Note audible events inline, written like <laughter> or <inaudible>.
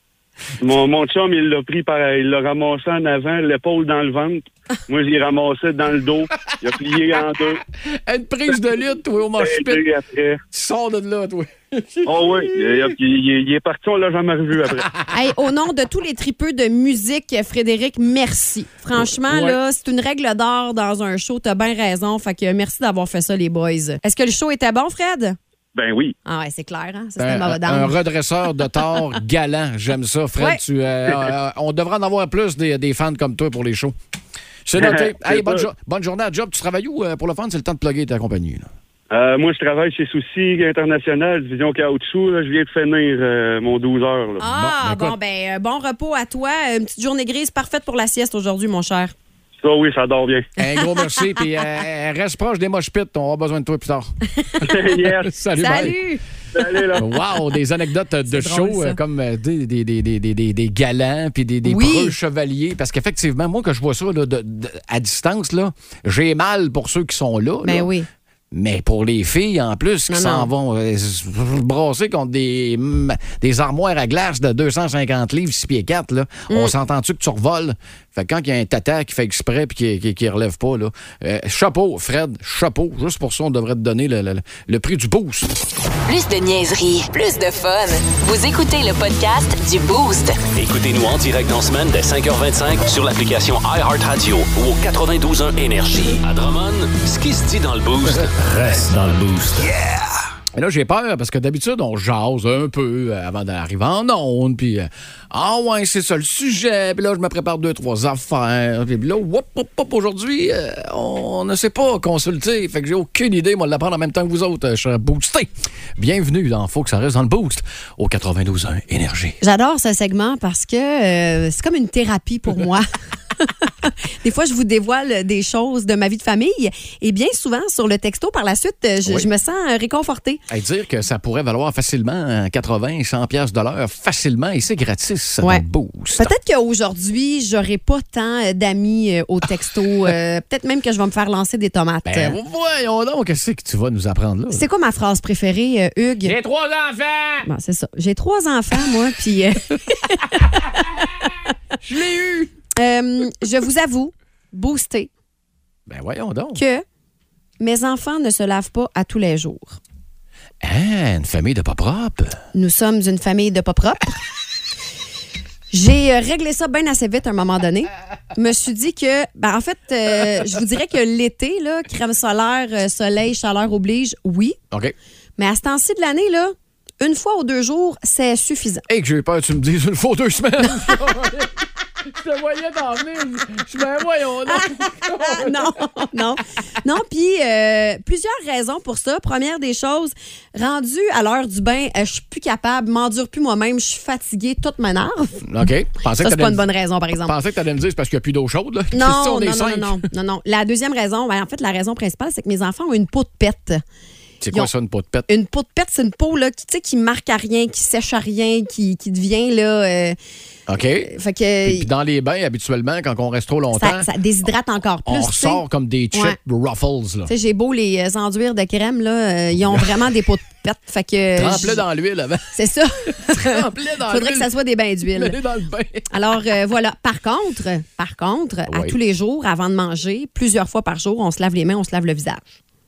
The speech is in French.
Mon, mon chum, il l'a pris par, il l'a ramassé en avant, l'épaule dans le ventre. Moi, je l'ai ramassé dans le dos. Il a plié en deux. Une prise de lutte, toi, au moche pit. Aidé après. Tu sors de là, toi. Oh oui, il, a- il est- il est parti, on l'a jamais revu après. <laughs> Hey, au nom de tous les tripeux de musique, Frédéric, merci. Franchement, Ouais. là, c'est une règle d'or dans un show. T'as bien raison. Fait que merci d'avoir fait ça, les boys. Est-ce que le show était bon, Fred? Ben oui. Ah ouais, c'est clair, hein? Ça, c'était Un, ma Ben, un madame. redresseur de tort galant. J'aime ça, Fred. Ouais. Tu, euh, euh, on devrait en avoir plus des, des fans comme toi pour les shows. C'est noté. C'est Hey, bonne, ça. jo- bonne journée à Job. Tu travailles où euh, pour le fun? C'est le temps de plugger ta compagnie. là. Euh, moi, je travaille chez Souci International, division caoutchouc. là. je viens de finir euh, mon 12 heures. là. Ah, Bon, ben, bon, ben, euh, bon repos à toi. Une petite journée grise parfaite pour la sieste aujourd'hui, mon cher. Ça, oui, ça dort bien. Un gros merci. Puis euh, reste proche des moches pits. On aura besoin de toi plus tard. yes. Salut, bye. Salut! Allez, là. Wow, des anecdotes de C'est drôle, show ça. euh, comme euh, des, des, des, des, des, des- des galants puis des, des Oui. preux chevaliers. Parce qu'effectivement, moi, quand je vois ça là, de- de- à distance, là, j'ai mal pour ceux qui sont là. Ben là. oui. Mais pour les filles, en plus, qui Non, s'en non. vont euh, s- brasser contre des, mm, des armoires à glace de 250 livres, 6 pieds 4, là, on Hmm. s'entend-tu que tu revoles? Fait que quand il y a un tata qui fait exprès puis qui, qui, qui relève pas, là, euh, chapeau, Fred, chapeau. Juste pour ça, on devrait te donner le, le- le- le prix du boost. Plus de niaiserie, plus de fun. Vous écoutez le podcast du Boost. Écoutez-nous en direct en semaine dès 5h25 sur l'application iHeartRadio ou au 92.1 Énergie. À Drummond, ce qui se dit dans le boost reste dans le boost. Mais là, j'ai peur parce que d'habitude, on jase un peu euh, avant d'arriver en onde. Puis, euh, ah ouais, c'est ça le sujet. Puis là, je me prépare deux, trois affaires. Puis là, whoop, whoop, whoop, aujourd'hui, euh, on ne sait pas consulter. Fait que j'ai aucune idée. Moi, de l'apprendre en même temps que vous autres. Euh, Je suis boosté. Bienvenue dans Faut que ça reste dans le boost au 92.1 Énergie. J'adore ce segment parce que euh, c'est comme une thérapie <laughs> pour moi. des fois, je vous dévoile des choses de ma vie de famille et bien souvent, sur le texto, par la suite, je, Oui. je me sens euh, réconfortée. À dire que ça pourrait valoir facilement euh, 80, 100 pièces de l'heure facilement et c'est gratis Ouais. dans le boost. Peut-être qu'aujourd'hui, j'aurai pas tant euh, d'amis euh, au <laughs> texto. Euh, Peut-être même que je vais me faire lancer des tomates. Ben, voyons donc, qu'est-ce que tu vas nous apprendre là? euh, c'est quoi ma phrase préférée, euh, Hugues? J'ai trois enfants! Bon, c'est ça. J'ai trois enfants, moi, <laughs> puis. euh, je l'ai eu! Euh, je vous avoue, boosté, Ben voyons donc. que mes enfants ne se lavent pas à tous les jours. Ah, une famille de pas propre. Nous sommes une famille de pas propres. J'ai euh, réglé ça bien assez vite à un moment donné. Je me suis dit que, ben, en fait, euh, je vous dirais que l'été, là, crème solaire, euh, soleil, chaleur oblige, oui. OK. Mais à ce temps-ci de l'année, là, une fois ou deux jours, c'est suffisant. Hey, que j'ai peur, que tu me dises une fois deux <laughs> semaines. Je te voyais t'en venir. Je me voyons donc. Ah, <laughs> non, non. Non, puis euh, plusieurs raisons pour ça. Première des choses, rendu à l'heure du bain, euh, je suis plus capable, m'endure plus moi-même, je suis fatiguée, toute m'énerve. OK. Pensais Ça, que c'est pas t'allais une me- bonne raison, par exemple. pensais que t'allais me dire c'est parce qu'il n'y a plus d'eau chaude. Là. Non, Si on non, est non, cinq. non, non, non, non. La deuxième raison, ben, en fait, la raison principale, c'est que mes enfants ont une peau de pète. C'est quoi Ils ont- ça, une peau de pète? Une peau de pète, c'est une peau là, qui, tu sais, qui marque à rien, qui sèche à rien, qui, qui devient là. euh, OK. fait que. Puis dans les bains, habituellement, quand on reste trop longtemps, ça, ça déshydrate encore plus. on tu sais. ressort comme des chips Ouais. ruffles. là. Tu sais, j'ai beau les euh, enduire de crème, là, euh, ils <laughs> ont vraiment des peaux de pète. Fait que. Trempe-le j- dans l'huile avant. C'est ça. Trempe-le dans Faudrait l'huile. que ça soit des bains <laughs> d'huile. Mets-le dans le bain. Alors euh, voilà. Par contre, par contre, à Oui. tous les jours, avant de manger, plusieurs fois par jour, on se lave les mains, on se lave le visage.